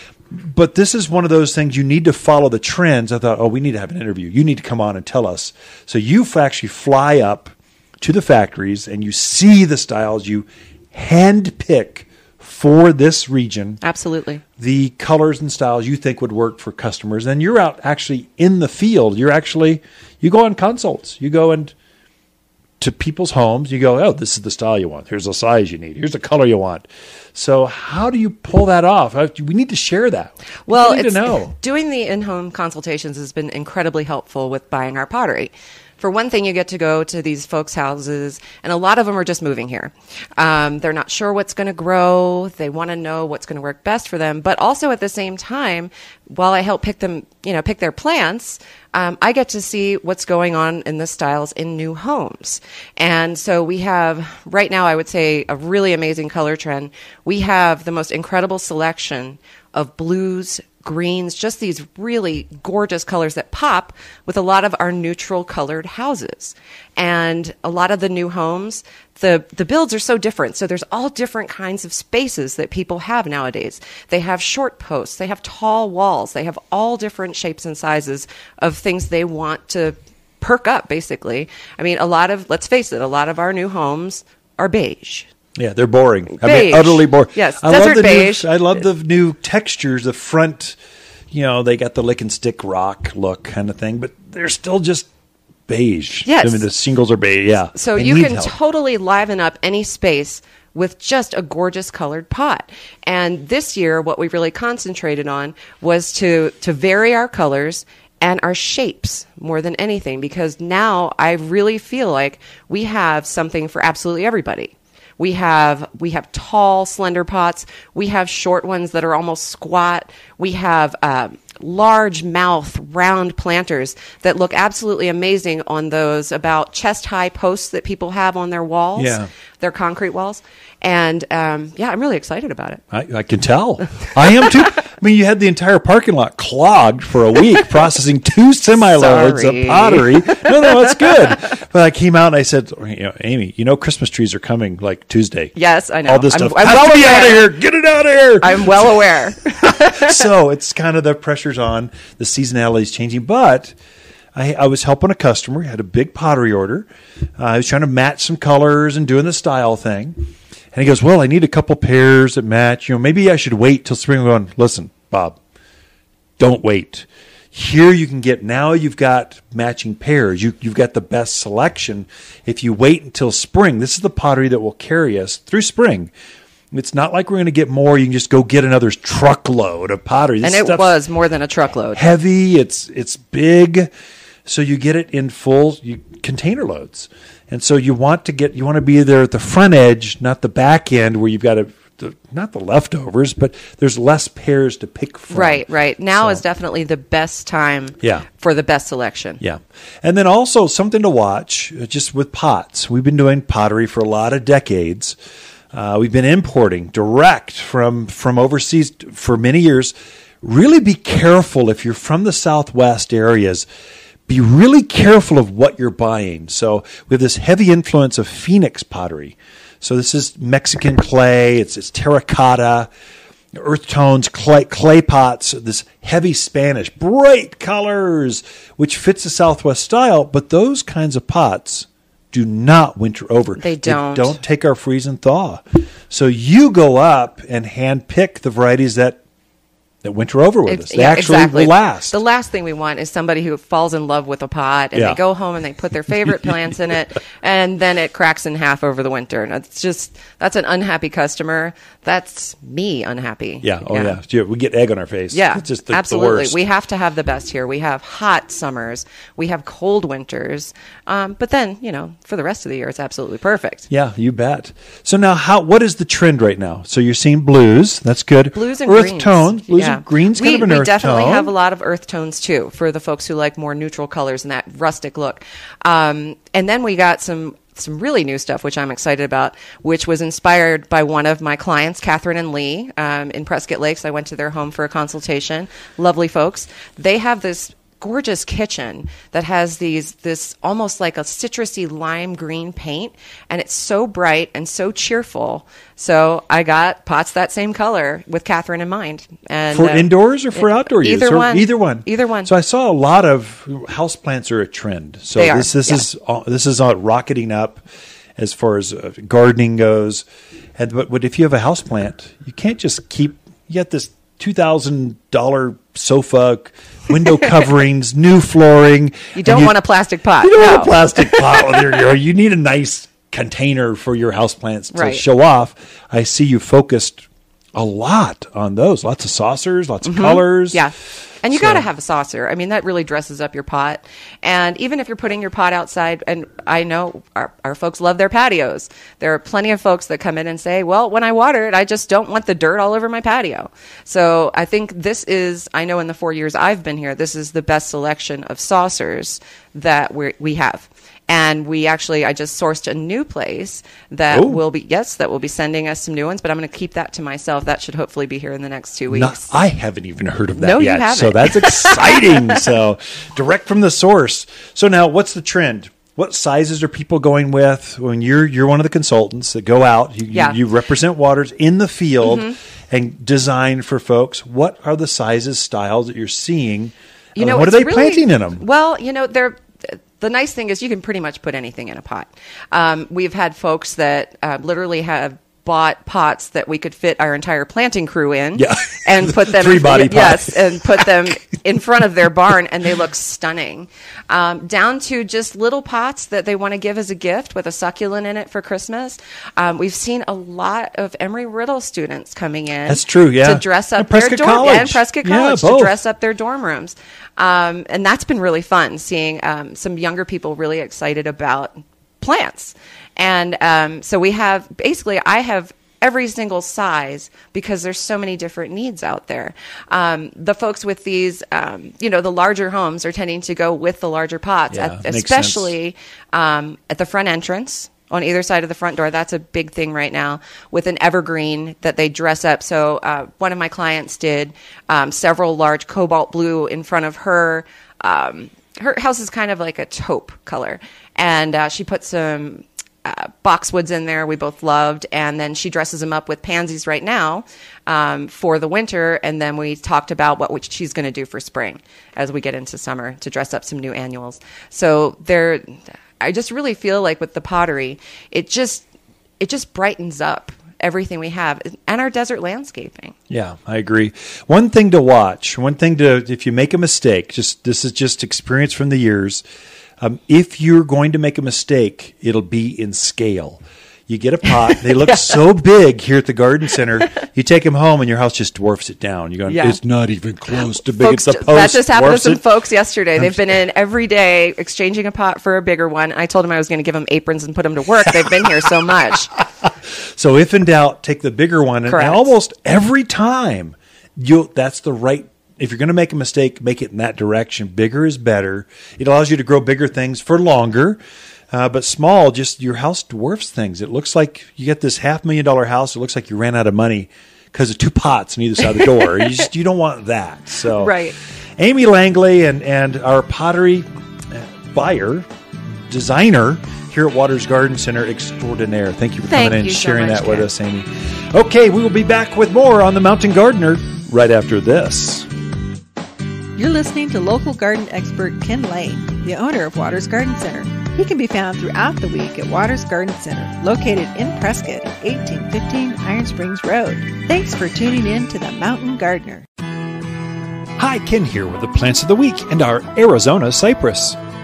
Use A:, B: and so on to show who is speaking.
A: But this is one of those things you need to follow the trends. I thought, oh, we need to have an interview. You need to come on and tell us. So you actually fly up to the factories and you see the styles you hand pick for this region
B: Absolutely.
A: the colors and styles you think would work for customers. And you're out actually in the field. You're actually you go on consults. You go and to people's homes. You go, oh, this is the style you want. Here's the size you need. Here's the color you want. So how do you pull that off? We need to share that.
B: Well,
A: we need
B: it's,
A: to know.
B: doing the in-home consultations has been incredibly helpful with buying our pottery. For one thing, you get to go to these folks' houses, and a lot of them are just moving here. Um, they're not sure what's going to grow. They want to know what's going to work best for them. But also at the same time, while I help pick them, you know, pick their plants, um, I get to see what's going on in the styles in new homes. And so we have right now, I would say, a really amazing color trend. We have the most incredible selection of blues, greens, just these really gorgeous colors that pop with a lot of our neutral colored houses. And a lot of the new homes, the, the builds are so different. So there's all different kinds of spaces that people have nowadays. They have short posts, they have tall walls, they have all different shapes and sizes of things they want to perk up, basically. I mean, a lot of, let's face it, a lot of our new homes are beige.
A: Yeah, they're boring. I mean, utterly boring.
B: Yes,
A: I
B: desert
A: love the
B: beige.
A: New, I love the new textures. The front, you know, they got the lick and stick rock look kind of thing, but they're still just beige.
B: Yes.
A: I mean the singles are beige. Yeah.
B: So
A: They
B: you can
A: help.
B: totally liven up any space with just a gorgeous colored pot. And this year, what we really concentrated on was to to vary our colors and our shapes more than anything, because now I really feel like we have something for absolutely everybody. We have we have tall, slender pots. We have short ones that are almost squat. We have um, large mouth, round planters that look absolutely amazing on those about chest high posts that people have on their walls.
A: Yeah.
B: their concrete walls. And um, yeah, I'm really excited about it.
A: I, I can tell. I am too. I mean, you had the entire parking lot clogged for a week processing two semi loads of pottery. No, no, it's good. But I came out and I said, you know, Amy, you know, Christmas trees are coming like Tuesday.
B: Yes, I know.
A: All this
B: I'm-
A: stuff
B: I'm well
A: be out of here. Get it out of here.
B: I'm well aware.
A: so it's kind of the pressure's on. The seasonality is changing, but. I, I was helping a customer. He had a big pottery order. Uh, I was trying to match some colors and doing the style thing. And he goes, "Well, I need a couple pairs that match. You know, maybe I should wait till spring." I'm going, listen, Bob, don't wait. Here you can get now. You've got matching pairs. You, you've got the best selection. If you wait until spring, this is the pottery that will carry us through spring. It's not like we're going to get more. You can just go get another truckload of pottery. This
B: and it was more than a truckload.
A: heavy. It's it's big, so you get it in full you, container loads, and so you want to get you want to be there at the front edge, not the back end where you've got to. The, not the leftovers, but there's less pairs to pick from.
B: Right, right. Now
A: So-
B: is definitely the best time
A: Yeah.
B: for the best selection.
A: Yeah. And then also something to watch uh, just with pots. We've been doing pottery for a lot of decades. Uh, we've been importing direct from, from overseas for many years. Really be careful if you're from the Southwest areas. Be really careful of what you're buying. So we have this heavy influence of Phoenix pottery. So this is Mexican clay. It's, it's terracotta earth tones, clay, clay pots, this heavy Spanish, bright colors, which fits the Southwest style. But those kinds of pots do not winter over.
B: They don't.
A: don't take our freeze and thaw. So you go up and hand pick the varieties that that winter over with us. They
B: yeah,
A: actually
B: exactly.
A: will last.
B: The last thing we want is somebody who falls in love with a pot and
A: Yeah.
B: they go home and they put their favorite plants in it and then it cracks in half over the winter. And it's just that's an unhappy customer. That's me unhappy.
A: yeah. Oh yeah. Yeah, We get egg on our face.
B: Yeah,
A: It's just the, the
B: absolutely.
A: worst.
B: we have to have the best here. We have hot summers, we have cold winters, um, but then you know, for the rest of the year, it's absolutely perfect.
A: Yeah, you bet. So now, how? What is the trend right now? So you're seeing blues. That's good.
B: Blues and
A: earth
B: greens.
A: tones. Blues
B: Yeah.
A: Greens. Kind
B: we,
A: of an
B: we
A: earth
B: definitely
A: tone.
B: have a lot of earth tones too for the folks who like more neutral colors and that rustic look. Um, and then we got some some really new stuff, which I'm excited about, which was inspired by one of my clients, Catherine and Lee, um, in Prescott Lakes. I went to their home for a consultation. Lovely folks. They have this gorgeous kitchen that has these this almost like a citrusy lime green paint and it's so bright and so cheerful so i got pots that same color with catherine in mind and
A: for
B: uh,
A: indoors or for outdoor use?
B: either
A: Or
B: one
A: Either one.
B: either one
A: So I saw a lot of house plants are a trend. So
B: They are,
A: this this
B: yeah.
A: is uh, this is uh, rocketing up as far as uh, gardening goes. And but, but if you have a house plant you can't just keep. You got this two thousand dollar sofa, window coverings, new flooring.
B: you don't
A: and
B: want a plastic pot
A: You don't
B: no.
A: want a plastic pot with your, your. You need a nice container for your houseplants to
B: Right.
A: show off. I see you focused a lot on those. Lots of saucers, lots of colors.
B: Mm-hmm. Yeah. And you
A: So-
B: got to have a saucer. I mean, that really dresses up your pot. And even if you're putting your pot outside, and I know our, our folks love their patios, there are plenty of folks that come in and say, well, when I water it, I just don't want the dirt all over my patio. So I think this is, I know in the four years I've been here, this is the best selection of saucers that we we have. And we actually, I just sourced a new place that
A: Oh.
B: will be, yes, that will be sending us some new ones, but I'm going to keep that to myself. That should hopefully be here in the next two weeks.
A: Not, I haven't even heard of that
B: No,
A: yet. So that's exciting. so direct from the source. So now what's the trend? What sizes are people going with when you're you're one of the consultants that go out, you, you-
B: Yeah. Mm-hmm.
A: you, represent Watters in the field and design for folks. What are the sizes, styles that you're seeing?
B: you know,
A: what are they
B: really-
A: planting in them?
B: Well, you know, they're the nice thing is you can pretty much put anything in a pot. Um, we've had folks that uh, literally have bought pots that we could fit our entire planting crew in
A: Yeah.
B: and put them
A: Three body
B: yes
A: pots.
B: and put them in front of their barn and they look stunning um, down to just little pots that they want to give as a gift with a succulent in it for christmas um, we've seen a lot of Embry-Riddle students coming in
A: That's true, yeah.
B: to dress up
A: And
B: their
A: Prescott
B: dorm
A: College.
B: and prescott college
A: both.
B: to dress up their dorm rooms um, and that's been really fun seeing um, some younger people really excited about plants and um, so we have basically i have every single size because there's so many different needs out there um, the folks with these um, you know the larger homes are tending to go with the larger pots
A: Yeah,
B: at- especially um, at the front entrance on either side of the front door. That's a big thing right now with an evergreen that they dress up. So uh, one of my clients did um, several large cobalt blue in front of her. Um, her house is kind of like a taupe color, and uh, she put some uh, boxwoods in there we both loved and then she dresses them up with pansies right now um, for the winter and then we talked about what she's going to do for spring as we get into summer to dress up some new annuals so there i just really feel like with the pottery it just it just brightens up everything we have and our desert landscaping
A: Yeah, I agree. One thing to watch, one thing to, if you make a mistake, just this is just experience from the years. Um, if you're going to make a mistake, it'll be in scale. You get a pot; they look so big here at the garden center. You take them home, and your house just dwarfs it down. You're going,
B: Yeah.
A: it's not even close to big.
B: folks,
A: It's a post.
B: that just happened to some
A: it.
B: folks yesterday. They've been in every day exchanging a pot for a bigger one. I told them I was going to give them aprons and put them to work. They've been here so much.
A: So if in doubt, take the bigger one, and,
B: Correct.
A: and almost every time, you that's the right. If you're going to make a mistake, make it in that direction. Bigger is better. It allows you to grow bigger things for longer. Uh, but small, just your house dwarfs things. It looks like you get this half million dollar house. It looks like you ran out of money because of two pots on either side of the door. you just you don't want that. So
B: Right.
A: Amy Langley and and our pottery uh, buyer designer here at Watters Garden Center extraordinaire. Thank you for
B: Thank
A: coming in and
B: you so
A: sharing
B: much,
A: that with us, Amy. Okay, we will be back with more on the Mountain Gardener right after this.
C: You're listening to local garden expert Ken Lain, the owner of Watters Garden Center. He can be found throughout the week at Watters Garden Center, located in Prescott at 1815 Iron Springs Road. Thanks for tuning in to the Mountain Gardener.
A: Hi, Ken here with the plants of the week and our Arizona cypress.